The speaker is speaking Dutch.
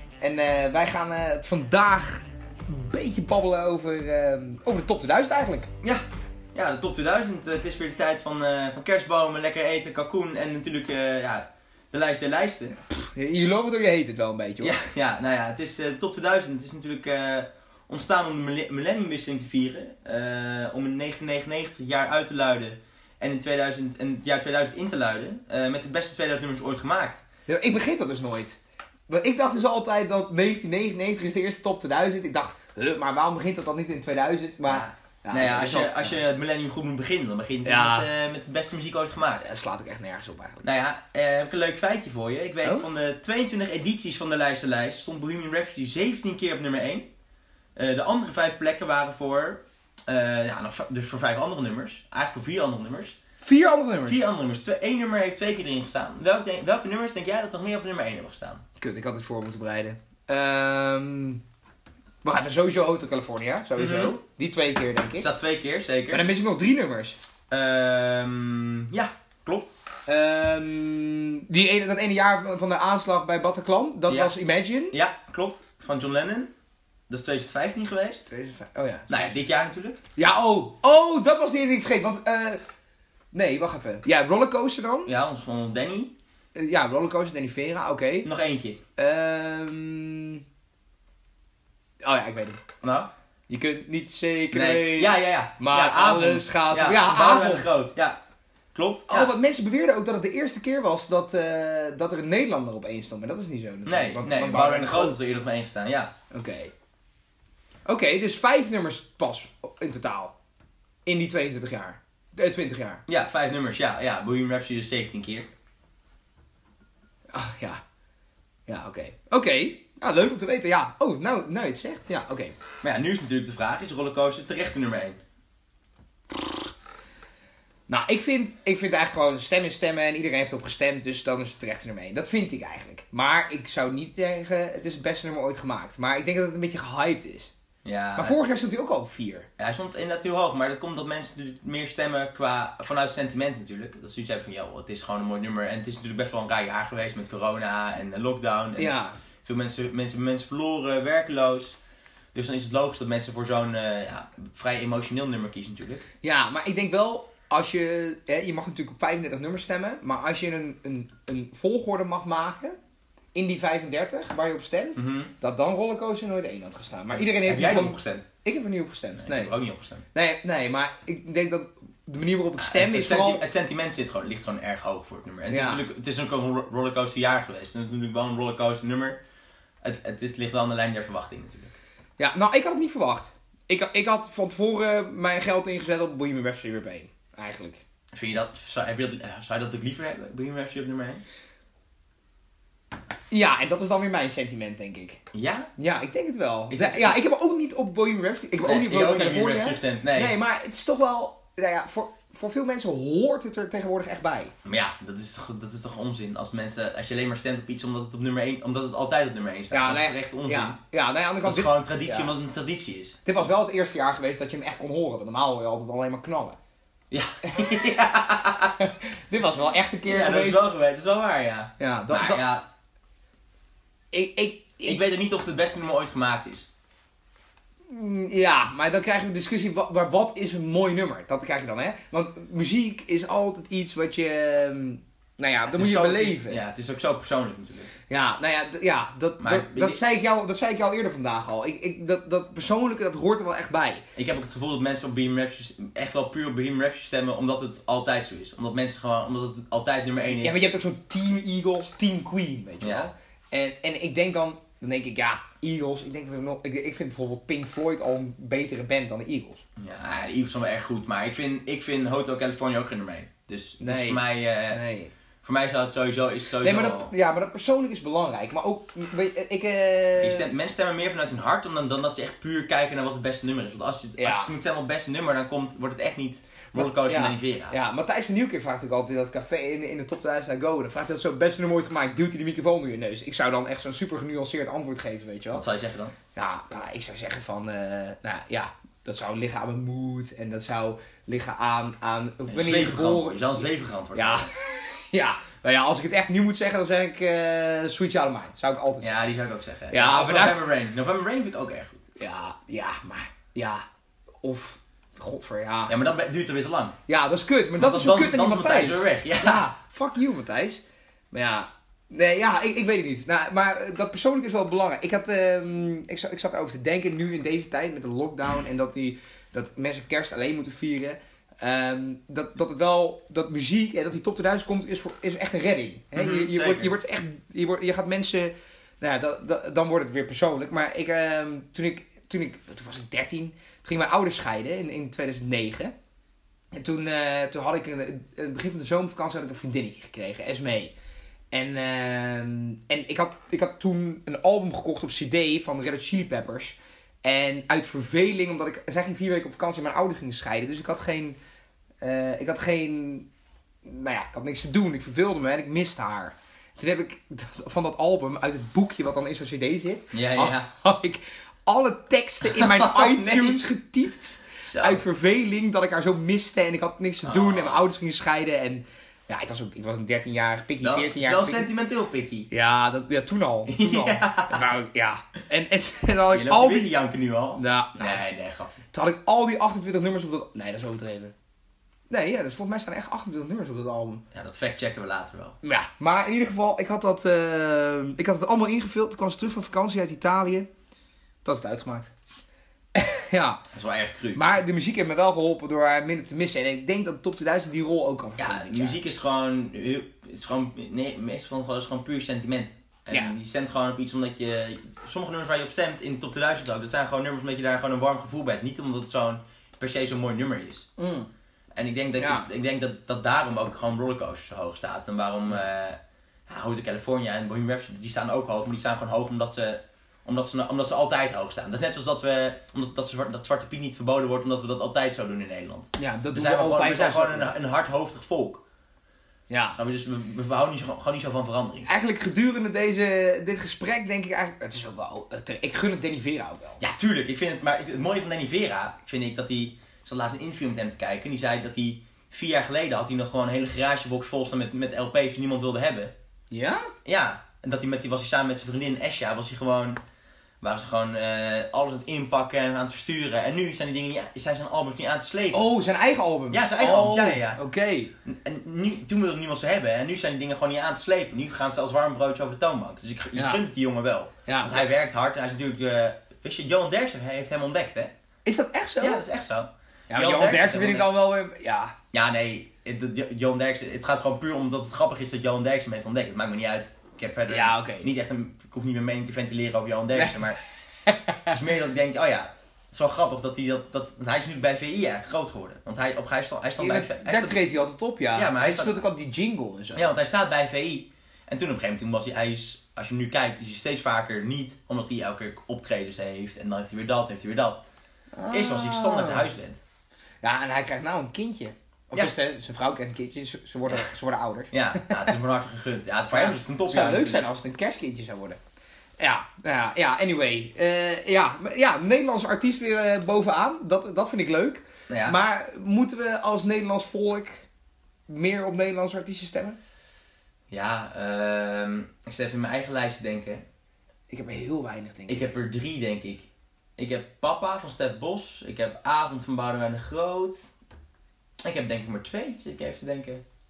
En eh, wij gaan eh, het vandaag een beetje babbelen over, eh, over de top 2000 eigenlijk. Ja, ja de top 2000. Eh, Het is weer de tijd van, eh, van kerstbomen, lekker eten, kalkoen en natuurlijk eh, ja, de lijst der lijsten. Je loopt het door, je heet het wel een beetje hoor. Ja, ja, nou ja, het is eh, de top 2000. Het is natuurlijk eh, ontstaan om de mille- millenniumwisseling te vieren. eh, om in 1999 het jaar uit te luiden en in 2000, en het jaar 2000 in te luiden. eh, met de beste 2000 nummers ooit gemaakt. Ja, Ik begreep dat dus nooit. Want ik dacht dus altijd dat 1999 is de eerste top 2000. Ik dacht, huh, maar waarom begint dat dan niet in 2000? Maar ja, nou ja, dat als is je, wel- als je het millennium goed moet beginnen, dan begint het Ja. met, eh, met de beste muziek ooit gemaakt. Ja, dat slaat ook echt nergens op eigenlijk. Nou ja, eh, heb ik een leuk feitje voor je. Ik weet Oh? van de 22 edities van de lijstenlijst stond Bohemian Rhapsody 17 keer op nummer 1. Eh, de andere vijf plekken waren voor, eh, ja, nog v- dus voor vijf andere nummers. Eigenlijk voor vier andere nummers. Vier andere nummers. Vier andere nummers. Twee, één nummer heeft twee keer erin gestaan. Welk denk- welke nummers denk jij dat nog meer op nummer 1 hebben gestaan? Kut, ik had het voor moeten bereiden. Ehm we gaan even sowieso Hotel California, sowieso. Mhm. Die twee keer, denk Het ik. staat twee keer, Maar zeker. dan mis ik nog drie nummers. Ehm, ja, klopt. Ehm, die ene, dat ene jaar van- van de aanslag bij Bataclan, dat Ja. was Imagine. Ja, klopt. Van John Lennon. Dat is 2015 geweest. 2005, Oh ja. Nou ja, dit jaar natuurlijk. Ja, oh. Oh, dat was die ene die ik vergeet. Want, eh... nee, wacht even. Ja, Rollercoaster dan. Ja, ons van Danny. Eh, ja, Rollercoaster, Danny Vera, oké. Ehm Nog eentje. Oh ja, ik weet het. Nou? Je kunt niet zeker Nee. weten. Ja, ja, ja. Maar ja, avond. alles gaat- Ja, ja, Boudewijn avond. de Groot. Ja, klopt. Oh, Ja. want mensen beweerden ook dat het de eerste keer was dat, eh, dat er een Nederlander op één stond. Maar dat is niet zo natuurlijk. Nee, Want- nee, want Boudewijn de Groot is er eerder op één gestaan, ja. Oké. Oké, dus vijf nummers pas in totaal. In die 22 jaar. Eh, 20 jaar. Ja, vijf nummers, ja. ja Bohemian Rhapsody dus 17 keer. Ah, ja. Ja, oké. Oké. Ja, leuk om te weten. Ja. Oh, nou, nou je het zegt. Ja, oké. Maar ja, nu is natuurlijk de vraag, is Rollercoaster terecht de nummer 1? Nou, ik vind, ik vind eigenlijk gewoon stemmen stemmen en iedereen heeft op gestemd, dus dan is het terecht nummer één. Dat vind ik eigenlijk. Maar ik zou niet zeggen, het is het beste nummer ooit gemaakt. Maar ik denk dat het een beetje gehyped is. Ja, Maar vorig jaar stond hij ook al op vier. ja, hij stond inderdaad heel hoog, maar dat komt dat mensen natuurlijk meer stemmen qua, vanuit sentiment natuurlijk. Dat ze iets hebben van, joh, het is gewoon een mooi nummer. En het is natuurlijk best wel een raar jaar geweest met corona en de lockdown. En Ja, Veel mensen, mensen, mensen verloren, werkloos. Dus dan is het logisch dat mensen voor zo'n eh, ja, vrij emotioneel nummer kiezen natuurlijk. ja, maar ik denk wel, als je, hè, je mag natuurlijk op 35 nummers stemmen, maar als je een, een, een volgorde mag maken in die 35 waar je op stemt, Mhm. dat dan Rollercoaster nooit één had gestaan. Maar iedereen heeft Heb jij nu erop gewoon- gestemd? Ik heb er niet op gestemd. Nee. Ik Nee, heb er ook niet op gestemd. nee, nee, maar ik denk dat de manier waarop ik stem het, is senti- vooral... Ah, het sentiment zit gewoon, ligt gewoon erg hoog voor het nummer. En het, Ja. is natuurlijk, het is natuurlijk ook een ro- rollercoaster jaar geweest. En het is natuurlijk wel een rollercoaster nummer. Het, het, is- ligt wel aan de lijn der verwachting natuurlijk. Ja, nou, ik had het niet verwacht. Ik, ik had van tevoren mijn geld ingezet op Bohemian Rhapsody weer op één, Eigenlijk. Vind je dat, zou, heb je dat, eh, zou je dat ook liever hebben? Bohemian Rhapsody op nummer 1? Ja, en dat is dan weer mijn sentiment, denk ik. Ja? Ja, ik denk het wel. Is het- Ja, ik heb ook niet op Bohemian Rhapsody... Ik heb ook Nee, niet ik op heb Road ook to niet op Bohemian California. Rhapsody gestemd. Nee. Nee. maar het is toch wel... Nou ja, voor, voor veel mensen hoort het er tegenwoordig echt bij. Maar ja, dat is, toch, dat is toch onzin. Als, mensen, als je alleen maar stemt op iets omdat het, op nummer 1, omdat het altijd op nummer 1 staat. Ja, dat nee. is toch echt onzin. Ja, ja nou ja, aan de andere Dat kant... is Dit, gewoon een traditie ja. omdat het een traditie is. dit was wel het eerste jaar geweest dat je hem echt kon horen. Want normaal hoor je altijd alleen maar knallen. Ja, Dit was wel echt een keer ja dat is geweest. wel geweest. Dat is wel waar, ja. Ja, dat... maar dat- ja, Ik, ik, ik- ik weet ook niet of het het beste nummer ooit gemaakt is. Mm, Ja, maar dan krijgen we een discussie, wa- maar wat is een mooi nummer? Dat krijg je dan, hè? Want muziek is altijd iets wat je, ehm, nou ja, dat moet Het je is zo- het is- beleven. Ja. ja, het is ook zo persoonlijk natuurlijk. nou ja, d- ja dat, Maar dat, ik- dat, zei ik jou, dat zei ik jou eerder vandaag al. Ik, ik, dat, dat persoonlijke, dat hoort er wel echt bij. Ik heb ook het gevoel dat mensen op Beam Raps echt wel puur op Beam Raps stemmen omdat het altijd zo is. Omdat mensen gewoon, omdat het altijd nummer 1 is. Ja, maar je hebt ook zo'n Team Eagles, Team Queen, weet je Ja. wel. En, en ik denk dan, dan denk ik, ja, Eagles, ik, denk dat er nog, ik, ik vind bijvoorbeeld Pink Floyd al een betere band dan de Eagles. Ja, de Eagles zijn wel erg goed, maar ik vind, ik vind Hotel California ook geen nummer 1. Dus het is Nee. voor mij, eh, Nee. voor mij zou het sowieso, is het Nee, sowieso maar dat, al- ja, maar dat persoonlijk is belangrijk. Maar ook, weet je, ik... eh, Je stemt- mensen stemmen meer vanuit hun hart dan, dan dat ze echt puur kijken naar wat het beste nummer is. Want als je, Ja. als je moet stemmen op het beste nummer, dan komt, wordt het echt niet rollercoaster Ja. naar Vera. Ja, Matthijs van Nieuwkerk vraagt ook altijd in dat café in, in de top 1000 naar Go. En dan vraagt hij dat zo best nummer ooit gemaakt. Duwt hij de microfoon door je neus? Ik zou dan echt zo'n super genuanceerd antwoord geven, weet je wel. Wat zou je zeggen dan? Nou, nou, ik zou zeggen van, eh, nou ja, Dat zou liggen aan mijn moed en dat zou liggen aan, aan Een wanneer je Zwevig antwoord. Je geboren zal een zwevig antwoord Ja, hebben. ja. Nou ja, als ik het echt nu moet zeggen, dan zeg ik eh Sweet Child of Mine. Zou ik altijd zeggen. ja, die zou ik ook zeggen. Ja, of maar daar- November Rain. November Rain vind ik ook erg goed. Ja, ja, maar ja. Of, godver, ja. Ja, maar dan be- duurt het weer te lang. Ja, dat is kut. Maar Want dat is dan- zo kut aan dan die is Matthijs Matthijs. weer weg. Ja. Ja, fuck you Matthijs. Maar ja, nee, ja ik, ik weet het niet. Nou, maar eh, dat persoonlijk is wel belangrijk. Ik, had, ehm, ik, zat, ik zat erover te denken nu in deze tijd met de lockdown en dat, die, dat mensen kerst alleen moeten vieren. Ehm, dat, dat het wel, dat muziek en dat die top 2000 komt, is, voor, is echt een redding. Hè? Mhm, je, je, zeker. wordt, je wordt echt, je, wordt, je gaat mensen, nou ja, dat, dat- dan wordt het weer persoonlijk. Maar ik, ehm, toen ik, toen ik, toen was ik 13, toen gingen mijn ouders scheiden in, in 2009. En toen, eh, toen had ik, een, in het begin van de zomervakantie, had ik een vriendinnetje gekregen, Esmee. En, ehm, en ik, had, ik had toen een album gekocht op CD van Red Hot Chili Peppers. En uit verveling, omdat ik, zij ging vier weken op vakantie en mijn ouders gingen scheiden. Dus ik had geen, eh, ik had geen, nou ja, ik had niks te doen. Ik verveelde me en ik miste haar. Toen heb ik dat- van dat album, uit het boekje wat dan in zo'n CD zit, Ja, had- ja. had ik alle teksten in mijn Oh, nee. iTunes getypt Zo. uit verveling dat ik haar zo miste en ik had niks te doen Oh. en mijn ouders gingen scheiden en ja, ik was ook ik was een 13-jarige pikkie, Dat is- is 14 wel jarige pikkie. sentimenteel, Pikkie. Ja, dat, ja, toen al. Toen al. Dat wou ik- ja. En, en, en dan had ik Je loopt al al die... die janken nu al. Nou, nou, Nee, nee, grapje. toen had ik al die 28 nummers op dat... Nee, dat is overdreven. Nee, ja, dus volgens mij staan er echt 28 nummers op dat album. Ja, dat factchecken we later wel. Ja, maar in ieder geval, ik had, dat, eh, ik had het allemaal ingevuld. Toen kwam ze terug van vakantie uit Italië. Dat is het uitgemaakt. ja, Dat is wel erg cru. maar de muziek heeft me wel geholpen door haar minder te missen. En ik denk dat de top 2000 die rol ook kan Ja, vervullen. dit jaar. muziek is gewoon, heel- is gewoon nee, meestal van de gevallen is gewoon puur sentiment. En Ja. je stemt gewoon op iets omdat je, sommige nummers waar je op stemt in de top 2000 ook, dat zijn gewoon nummers omdat je daar gewoon een warm gevoel bij hebt. Niet omdat het zo'n, per se zo'n mooi nummer is. Mm. En ik denk dat, Ja. ik, ik denk dat, dat daarom ook gewoon Rollercoaster zo hoog staat. En waarom eh ja, Hotel California en Bohemian Rhapsody, die staan ook hoog. Maar die staan gewoon hoog omdat ze, omdat ze, omdat ze altijd hoog staan. Dat is net zoals dat, we, omdat, dat, zwart, dat Zwarte Piet niet verboden wordt omdat we dat altijd zo doen in Nederland. Ja, dat We doen zijn, we gewoon, we altijd. zijn wel gewoon zo. een, een hardhoofdig volk. Ja. Snap je? Dus we, we houden niet, zo- gewoon niet zo van verandering. Eigenlijk gedurende deze, dit gesprek denk ik eigenlijk... Het is ook wel... eh, ter- Ik gun het Danny Vera ook wel. Ja, tuurlijk. Ik vind het, maar het mooie van Danny Vera vind ik dat hij... Ik zat laatst een interview met hem te kijken. En die zei dat hij vier jaar geleden had hij nog gewoon een hele garagebox vol staan met, met LP's die niemand wilde hebben. Ja? Ja, en dat hij met die was hij samen met zijn vriendin Esja, was hij gewoon, waren ze gewoon eh, alles aan het inpakken en aan het versturen. En nu zijn die dingen niet, zijn zijn albums niet aan te slepen. Oh, zijn eigen album. Ja, zijn eigen oh, album, ja, ja, ja. Oké. En nu, toen wilde niemand ze hebben en nu zijn die dingen gewoon niet aan te slepen. Nu gaan ze als warm broodje over de toonbank. Dus ik, ik Ja. vind het die jongen wel. Ja. Want hij werkt hard en hij is natuurlijk, eh, wist je, Johan Derksen heeft hem ontdekt hè? Is dat echt zo? Ja, dat is echt zo. Ja, maar Johan Derksen vind ik dan wel weer... Ja. Ja, nee, het, het- Jo- Johan Derksen, het gaat gewoon puur omdat het grappig is dat Johan Derksen hem heeft ontdekt. Het maakt me niet uit. Ik heb verder Ja, oké. niet echt een, ik hoef niet mijn mening te ventileren over Johan Derksen, maar het is meer dat ik denk, oh ja, het is wel grappig dat hij dat, dat hij is nu bij VI eigenlijk groot geworden. Want hij, op, hij, stond, hij stond bij Daar hij stond- treedt hij altijd op, ja. Ja, maar hij hij staat- speelt ook altijd die jingle en zo. ja, want hij staat bij VI. En toen op een gegeven moment was hij, hij is, als je hem nu kijkt, is hij steeds vaker niet, omdat hij elke keer optredens heeft en dan heeft hij weer dat, heeft hij weer dat. Eerst was hij standaard de huisband. Ah. Ja, en hij krijgt nou een kindje. Of Ja. dus, eh, zijn vrouw krijgt een kindje. Ze, ze worden, ze worden ouder. Ja, nou, het is hem van harte gegund. Ja, voor Ja, hem is het een Het topjaar. zou leuk natuurlijk. zijn als het een kerstkindje zou worden. Ja, nou ja, ja anyway. Eh, ja, maar ja, Nederlandse artiest weer eh, bovenaan. Dat, dat vind ik leuk. Nou ja. Maar moeten we als Nederlands volk meer op Nederlandse artiesten stemmen? Ja, ehm, ik zit even in mijn eigen lijst te denken. Ik heb er heel weinig, denk ik. Ik heb er drie, denk ik. Ik heb Papa van Stef Bos. Ik heb Avond van Boudewijn de Groot. Ik heb denk ik maar twee, zit ik even te denken.